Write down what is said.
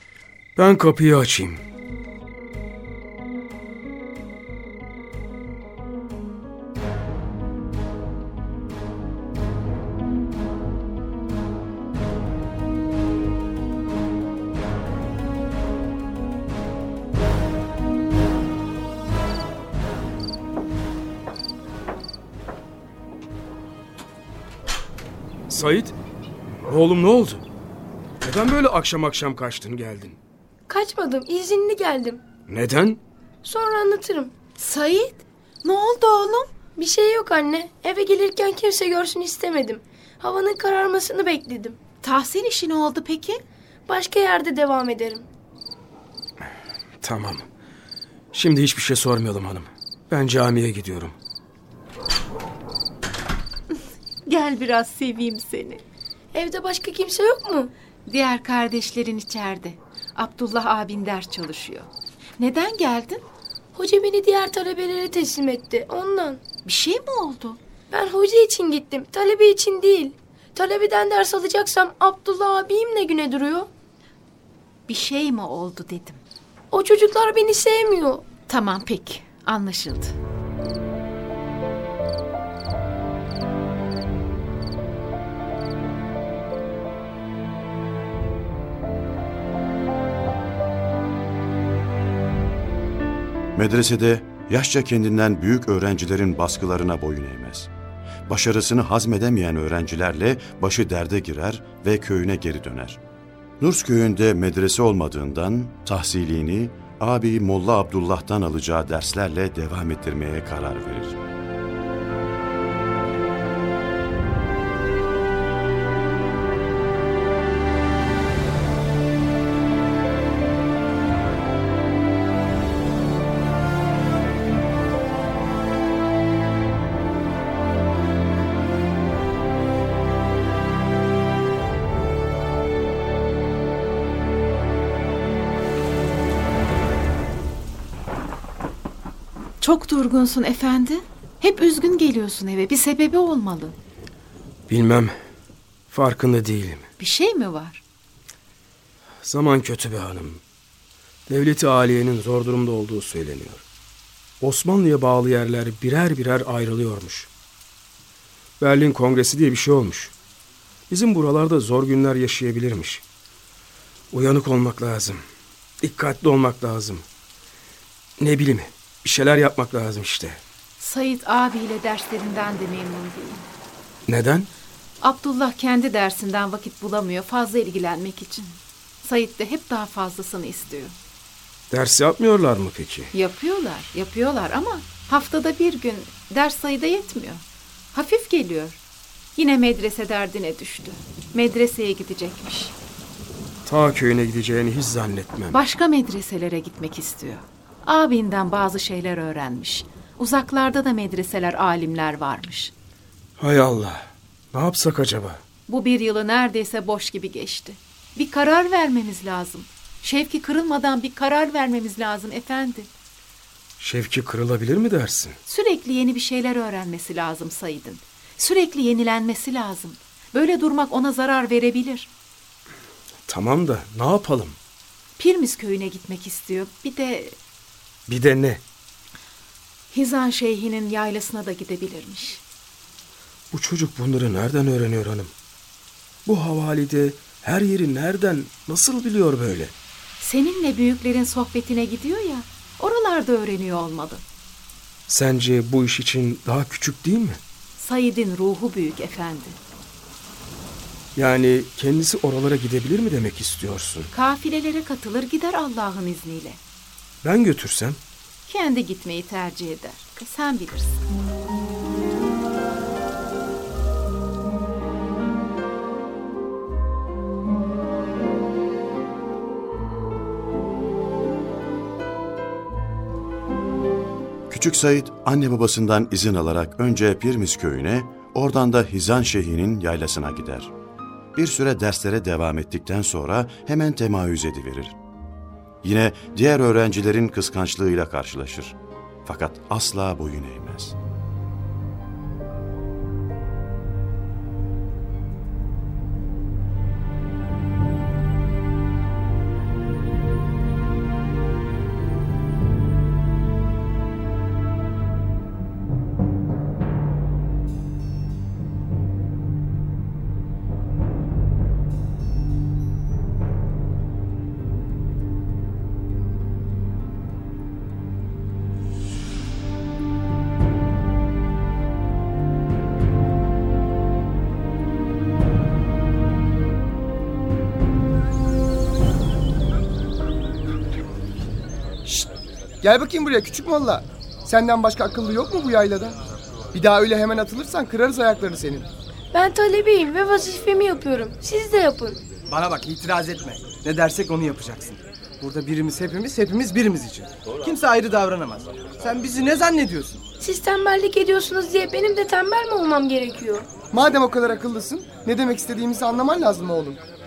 Ben kapıyı açayım. Sait, oğlum ne oldu? Neden böyle akşam akşam kaçtın geldin? Kaçmadım, izinli geldim. Neden? Sonra anlatırım. Sait, ne oldu oğlum? Bir şey yok anne. Eve gelirken kimse görsün istemedim. Havanın kararmasını bekledim. Tahsin işi ne oldu peki? Başka yerde devam ederim. Tamam. Şimdi hiçbir şey sormayalım hanım. Ben camiye gidiyorum. Gel biraz seveyim seni. Evde başka kimse yok mu? Diğer kardeşlerin içeride. Abdullah abin ders çalışıyor. Neden geldin? Hoca beni diğer talebelere teslim etti. Ondan. Bir şey mi oldu? Ben hoca için gittim. Talebe için değil. Talebeden ders alacaksam Abdullah abim ne güne duruyor? Bir şey mi oldu dedim. O çocuklar beni sevmiyor. Tamam peki anlaşıldı. Medresede yaşça kendinden büyük öğrencilerin baskılarına boyun eğmez. Başarısını hazmedemeyen öğrencilerle başı derde girer ve köyüne geri döner. Nurs köyünde medrese olmadığından tahsilini abi Molla Abdullah'tan alacağı derslerle devam ettirmeye karar verir. Çok durgunsun efendi. Hep üzgün geliyorsun eve. Bir sebebi olmalı. Bilmem. Farkında değilim. Bir şey mi var? Zaman kötü be hanım. Devleti aliyenin zor durumda olduğu söyleniyor. Osmanlı'ya bağlı yerler birer birer ayrılıyormuş. Berlin Kongresi diye bir şey olmuş. Bizim buralarda zor günler yaşayabilirmiş. Uyanık olmak lazım. Dikkatli olmak lazım. Ne bileyim bir şeyler yapmak lazım işte. Sait abiyle derslerinden de memnun değil. Neden? Abdullah kendi dersinden vakit bulamıyor fazla ilgilenmek için. Sait de hep daha fazlasını istiyor. Ders yapmıyorlar mı peki? Yapıyorlar, yapıyorlar ama haftada bir gün ders sayıda yetmiyor. Hafif geliyor. Yine medrese derdine düştü. Medreseye gidecekmiş. Ta köyüne gideceğini hiç zannetmem. Başka medreselere gitmek istiyor. Abinden bazı şeyler öğrenmiş. Uzaklarda da medreseler, alimler varmış. Hay Allah. Ne yapsak acaba? Bu bir yılı neredeyse boş gibi geçti. Bir karar vermemiz lazım. Şevki kırılmadan bir karar vermemiz lazım efendi. Şevki kırılabilir mi dersin? Sürekli yeni bir şeyler öğrenmesi lazım Said'in. Sürekli yenilenmesi lazım. Böyle durmak ona zarar verebilir. Tamam da ne yapalım? Pirmiz köyüne gitmek istiyor. Bir de Bir de ne? Hizan Şeyhi'nin yaylasına da gidebilirmiş. Bu çocuk bunları nereden öğreniyor hanım? Bu havalide her yeri nereden, nasıl biliyor böyle? Seninle büyüklerin sohbetine gidiyor ya, oralarda öğreniyor olmalı. Sence bu iş için daha küçük değil mi? Said'in ruhu büyük efendi. Yani kendisi oralara gidebilir mi demek istiyorsun? Kafilelere katılır gider Allah'ın izniyle. Ben götürsem? Kendi gitmeyi tercih eder. Sen bilirsin. Küçük Said anne babasından izin alarak önce Pirmiz köyüne, oradan da Hizan Şeyhi'nin yaylasına gider. Bir süre derslere devam ettikten sonra hemen temayüz ediverir. Yine diğer öğrencilerin kıskançlığıyla karşılaşır. Fakat asla boyun eğmez. Gel bakayım buraya küçük molla. Senden başka akıllı yok mu bu yaylada? Bir daha öyle hemen atılırsan kırarız ayaklarını senin. Ben talebeyim ve vazifemi yapıyorum. Siz de yapın. Bana bak itiraz etme. Ne dersek onu yapacaksın. Burada birimiz hepimiz, hepimiz birimiz için. Kimse ayrı davranamaz. Sen bizi ne zannediyorsun? Siz tembellik ediyorsunuz diye benim de tembel mi olmam gerekiyor? Madem o kadar akıllısın ne demek istediğimizi anlaman lazım oğlum.